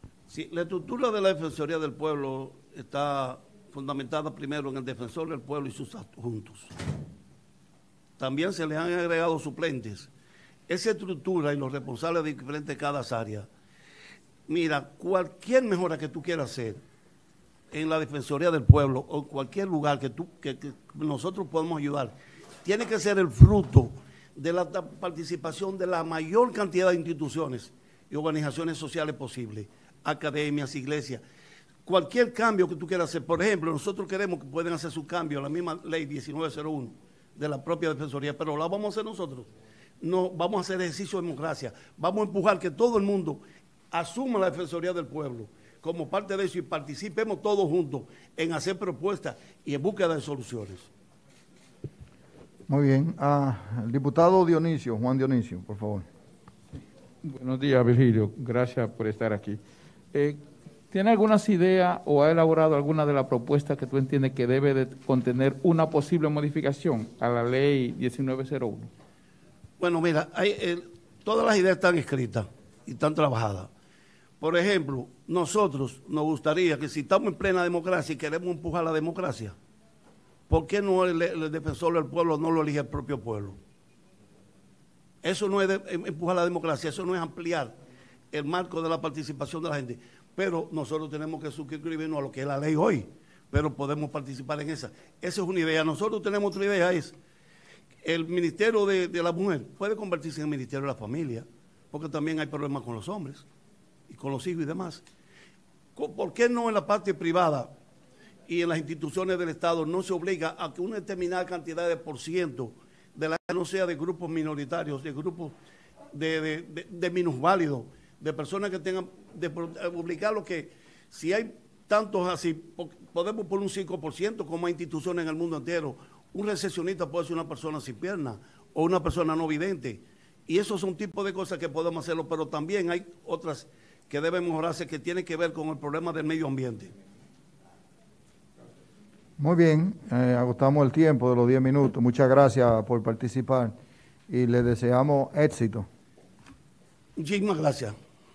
Sí, la estructura de la Defensoría del Pueblo está fundamentada primero en el Defensor del Pueblo y sus adjuntos. También se le han agregado suplentes. Esa estructura y los responsables de diferentes cada área, mira, cualquier mejora que tú quieras hacer en la Defensoría del Pueblo o en cualquier lugar que, tú, que, nosotros podamos ayudar, tiene que ser el fruto de la participación de la mayor cantidad de instituciones y organizaciones sociales posibles, academias, iglesias. Cualquier cambio que tú quieras hacer, por ejemplo, nosotros queremos que puedan hacer su cambio, la misma ley 1901 de la propia Defensoría, pero la vamos a hacer nosotros no vamos a hacer ejercicio de democracia, vamos a empujar que todo el mundo asuma la Defensoría del Pueblo como parte de eso y participemos todos juntos en hacer propuestas y en búsqueda de soluciones. Muy bien. Ah, el diputado Dionisio, Juan Dionisio, por favor. Buenos días, Virgilio. Gracias por estar aquí. Eh, ¿Tiene algunas ideas o ha elaborado alguna de las propuestas que tú entiendes que debe de contener una posible modificación a la ley 1901? Bueno, mira, hay, todas las ideas están escritas y están trabajadas. Por ejemplo, nosotros nos gustaría que si estamos en plena democracia y queremos empujar la democracia, ¿por qué no el, defensor del pueblo no lo elige el propio pueblo? Eso no es em, empujar la democracia, eso no es ampliar el marco de la participación de la gente. Pero nosotros tenemos que suscribirnos a lo que es la ley hoy, pero podemos participar en esa. Esa es una idea. Nosotros tenemos otra idea, es el Ministerio de, la Mujer puede convertirse en el Ministerio de la Familia, porque también hay problemas con los hombres y con los hijos y demás. ¿Por qué no en la parte privada y en las instituciones del Estado no se obliga a que una determinada cantidad de por ciento de la no sea de grupos minoritarios, de grupos de, de, de- de minusválidos, de personas que tengan, de de obligarlo que si hay tantos así, po- podemos poner un 5% como hay instituciones en el mundo entero. Un recesionista puede ser una persona sin piernas o una persona no vidente. Y esos son tipos de cosas que podemos hacerlo, pero también hay otras que deben mejorarse que tienen que ver con el problema del medio ambiente. Muy bien, eh, agotamos el tiempo de los 10 minutos. Muchas gracias por participar y le deseamos éxito. Muchísimas gracias.